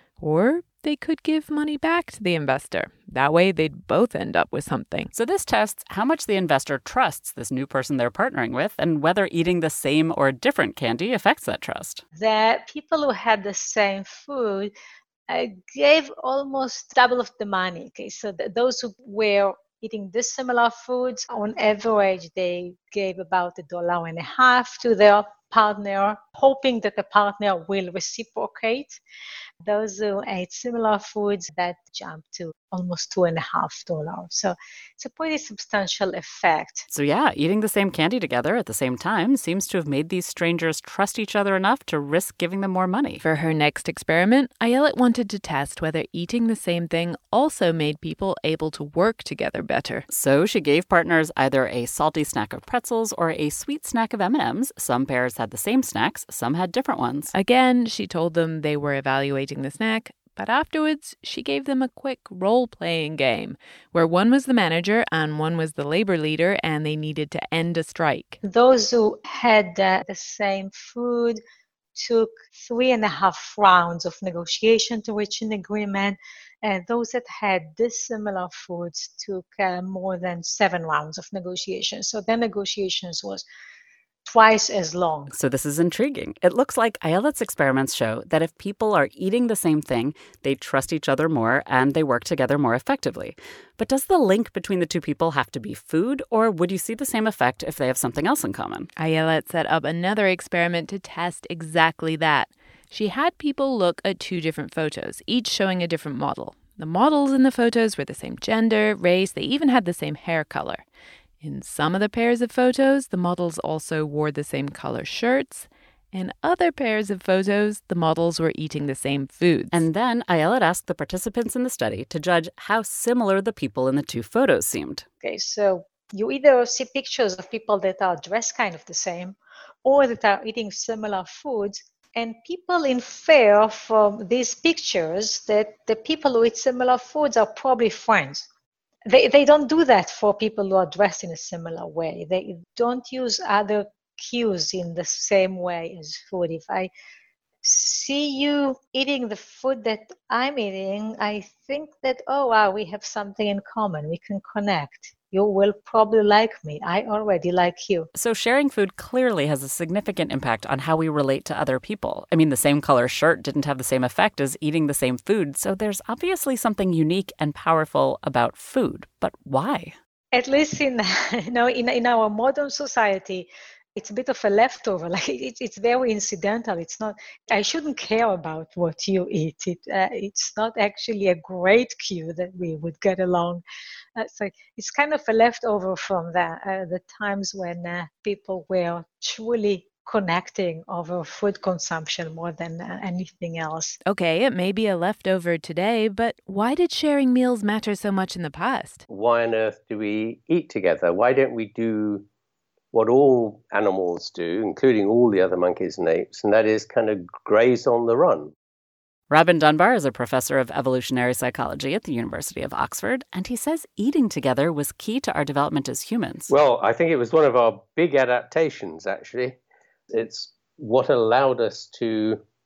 Or they could give money back to the investor. That way, they'd both end up with something. So, this tests how much the investor trusts this new person they're partnering with and whether eating the same or different candy affects that trust. The people who had the same food uh, gave almost double of the money. Okay, so th- those who were eating dissimilar foods, on average, they gave about a dollar and a half to their partner, hoping that the partner will reciprocate. Those who ate similar foods that jumped to almost two and a half dollars. So it's a pretty substantial effect. So yeah, eating the same candy together at the same time seems to have made these strangers trust each other enough to risk giving them more money. For her next experiment, Ayelet wanted to test whether eating the same thing also made people able to work together better. So she gave partners either a salty snack of pretzels or a sweet snack of M&Ms. Some pairs had the same snacks, some had different ones. Again, she told them they were evaluating the snack, but afterwards she gave them a quick role playing game where one was the manager and one was the labor leader and they needed to end a strike. Those who had uh, the same food took three and a half rounds of negotiation to reach an agreement. And those that had dissimilar foods took uh, more than seven rounds of negotiation. So the negotiations was twice as long. So this is intriguing. It looks like Ayelet's experiments show that if people are eating the same thing, they trust each other more and they work together more effectively. But does the link between the two people have to be food, or would you see the same effect if they have something else in common? Ayelet set up another experiment to test exactly that. She had people look at two different photos, each showing a different model. The models in the photos were the same gender, race, they even had the same hair color. In some of the pairs of photos, the models also wore the same color shirts. In other pairs of photos, the models were eating the same foods. And then Ayelet asked the participants in the study to judge how similar the people in the two photos seemed. Okay, so you either see pictures of people that are dressed kind of the same or that are eating similar foods, and people infer from these pictures that the people who eat similar foods are probably friends they, they don't do that for people who are dressed in a similar way. They don't use other cues in the same way as food. If I see you eating the food that I'm eating, I think that, oh, wow, we have something in common. We can connect you will probably like me. I already like you. So, sharing food clearly has a significant impact on how we relate to other people. I mean, the same color shirt didn't have the same effect as eating the same food, so there's obviously something unique and powerful about food. But why? At least in you know in, in our modern society, it's a bit of a leftover like it, it's very incidental it's not i shouldn't care about what you eat it, uh, it's not actually a great cue that we would get along uh, so it's kind of a leftover from that uh, the times when uh, people were truly connecting over food consumption more than uh, anything else. Okay, it may be a leftover today, but why did sharing meals matter so much in the past? Why on earth do we eat together? Why don't we do what all animals do, including all the other monkeys and apes, and that is kind of graze on the run? Robin Dunbar is a professor of evolutionary psychology at the University of Oxford, and he says eating together was key to our development as humans. Well, I think it was one of our big adaptations, actually. It's what allowed us to